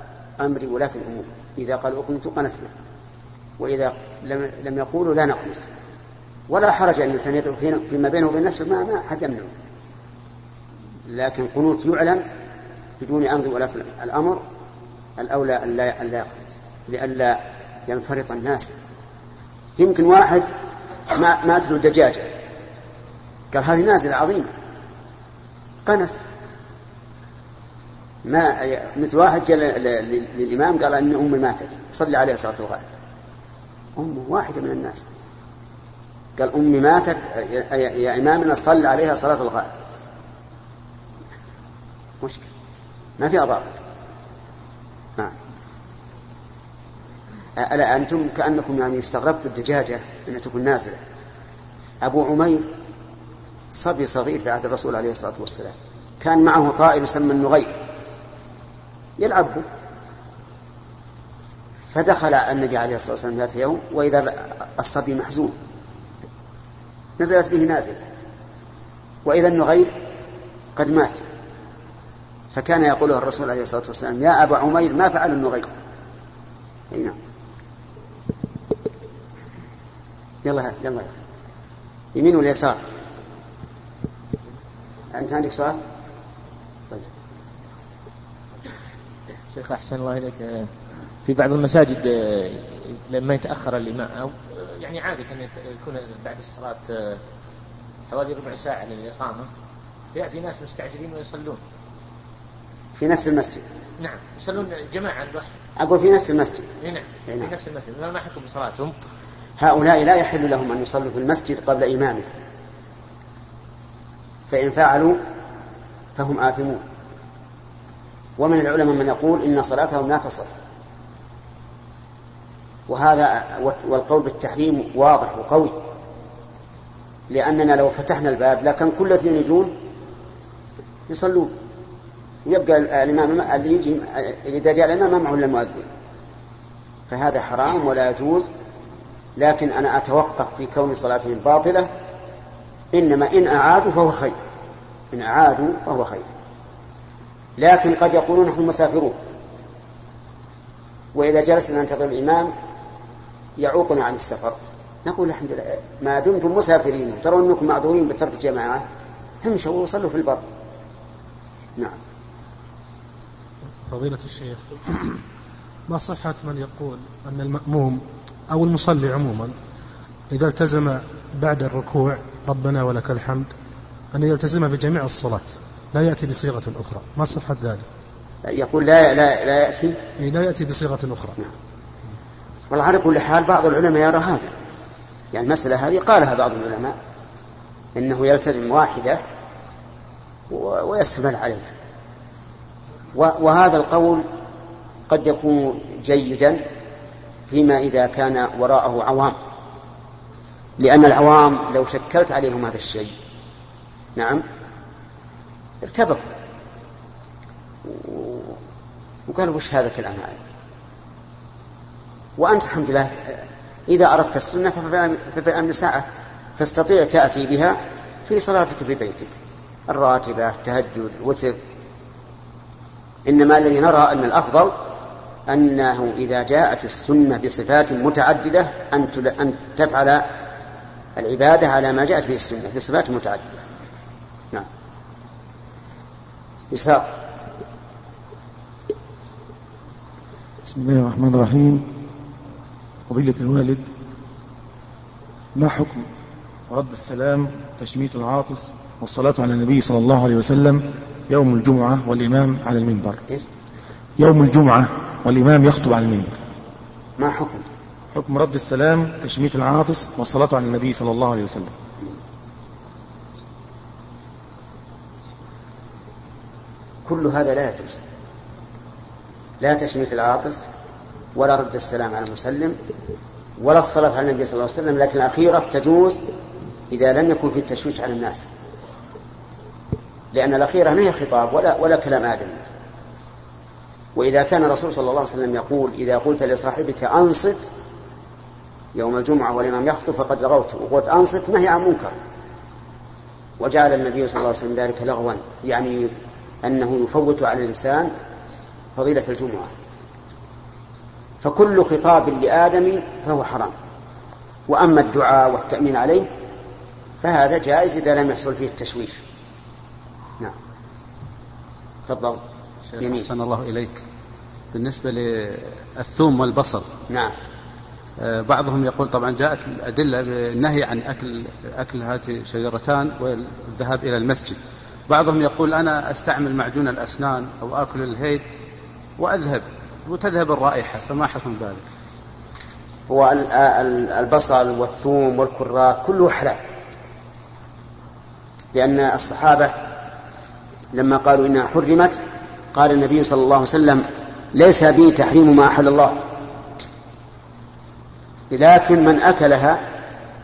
أمر ولاة الأمور. إذا قالوا أقنتوا قنتنا. وإذا لم لم يقولوا لا نقنت. ولا حرج أن الإنسان يدعو فيما بينه وبين نفسه ما ما حد يمنعه. لكن قنوت يعلن بدون أمر ولاة الأمر الأولى أن لا أن لا يقنت. لئلا ينفرط الناس. يمكن واحد ما مات له دجاجة قال هذه نازلة عظيمة. قنت. ما مثل واحد جاء للإمام قال إن أمي ماتت. صلي عليها صلاة الغائب. أمة واحدة من الناس. قال أمي ماتت يا إمامنا صل عليها صلاة الغائب. مشكلة. ما فيها ضابط. نعم ألا أنتم كأنكم يعني استغربتوا الدجاجة أن تكون نازلة. أبو عمير صبي صغير في عهد الرسول عليه الصلاة والسلام. كان معه طائر يسمى النغير. يلعب به فدخل النبي عليه الصلاة والسلام ذات يوم وإذا الصبي محزون. نزلت به نازل. وإذا النغير قد مات. فكان يقوله الرسول عليه الصلاة والسلام يا أبا عمير ما فعل النغير أي نعم. يلا يلا. يمين ولا يسار؟ أنت عندك سؤال طيب شيخ أحسن الله إليك في بعض المساجد لما يتأخر الإمام أو يعني عادة يكون بعد الصلاة حوالي ربع ساعة للإقامة يأتي ناس مستعجلين ويصلون. في نفس المسجد؟ نعم يصلون جماعة لوحده أقول في نفس المسجد؟ نعم في نعم. نفس المسجد ما حكم بصلاتهم؟ هؤلاء لا يحل لهم أن يصلوا في المسجد قبل إمامه. فإن فعلوا فهم آثمون. ومن العلماء من يقول إن صلاتهم لا تصح. وهذا والقول بالتحريم واضح وقوي. لأننا لو فتحنا الباب لكن كل اثنين يجون يصلون. ويبقى الإمام اللي يجي إذا جاء الإمام ما معه إلا المؤذن. فهذا حرام ولا يجوز. لكن أنا أتوقف في كون صلاتهم باطلة. إنما إن أعادوا فهو خير. إن أعادوا فهو خير. لكن قد يقولون نحن مسافرون. وإذا جلسنا ننتظر الإمام يعوقنا عن السفر. نقول الحمد لله ما دمتم مسافرين. وترون أنكم معذورين بترك الجماعة. امشوا وصلوا في البر. نعم. فضيلة الشيخ ما صحة من يقول أن المأموم أو المصلي عموما إذا التزم بعد الركوع ربنا ولك الحمد أن يلتزم بجميع الصلاة؟ لا يأتي بصيغة أخرى. ما صحة ذلك يقول لا لا لا يأتي. لا يأتي بصيغة أخرى. نعم. والله على كل حال بعض العلماء يرى هذا. يعني المسألة هذه قالها بعض العلماء إنه يلتزم واحدة ويستمر عليها. وهذا القول قد يكون جيدا فيما إذا كان وراءه عوام. لأن العوام لو شكلت عليهم هذا الشيء. نعم. ارتبكوا. وقالوا وش هذا الكلام هذا؟ وأنت الحمد لله إذا أردت السنة ففي الأمر ساعة تستطيع تأتي بها في صلاتك في بيتك. الراتبة التهجد الوتر. إنما الذي نرى أن الأفضل أنه إذا جاءت السنة بصفات متعددة أن تفعل العبادة على ما جاءت به السنة بصفات متعددة. يسار بسم الله الرحمن الرحيم. فضيلة الوالد ما حكم رد السلام تشميت العاطس والصلاة على النبي صلى الله عليه وسلم يوم الجمعة والإمام على المنبر؟ يوم الجمعة والإمام يخطب على المنبر. ما حكم؟ حكم رد السلام تشميت العاطس والصلاة على النبي صلى الله عليه وسلم. كل هذا لا يجوز. لا تشميت العاطس ولا رد السلام على المسلم ولا الصلاة على النبي صلى الله عليه وسلم لكن الأخيرة تجوز إذا لم يكن في التشويش على الناس. لأن الأخيرة ما هي خطاب ولا ولا كلام آدم وإذا كان الرسول صلى الله عليه وسلم يقول إذا قلت لصاحبك أنصت يوم الجمعة والإمام يخطب فقد لغوت. وقلت أنصت ما هي عن منكر. وجعل النبي صلى الله عليه وسلم ذلك لغوا يعني أنه يفوت على الإنسان فضيلة الجمعة. فكل خطاب لآدم فهو حرام. وأما الدعاء والتأمين عليه فهذا جائز إذا لم يحصل فيه التشويش. نعم. تفضل. يمين. أحسن الله إليك. بالنسبة للثوم والبصل. نعم. آه، بعضهم يقول طبعا جاءت الأدلة بالنهي عن أكل أكل هذه الشجرتان والذهاب إلى المسجد. بعضهم يقول أنا أستعمل معجون الأسنان أو آكل الهيد وأذهب وتذهب الرائحة فما حكم ذلك؟ هو البصل والثوم والكراث كله حلال. لأن الصحابة لما قالوا إنها حرمت قال النبي صلى الله عليه وسلم ليس بي تحريم ما أحل الله. لكن من أكلها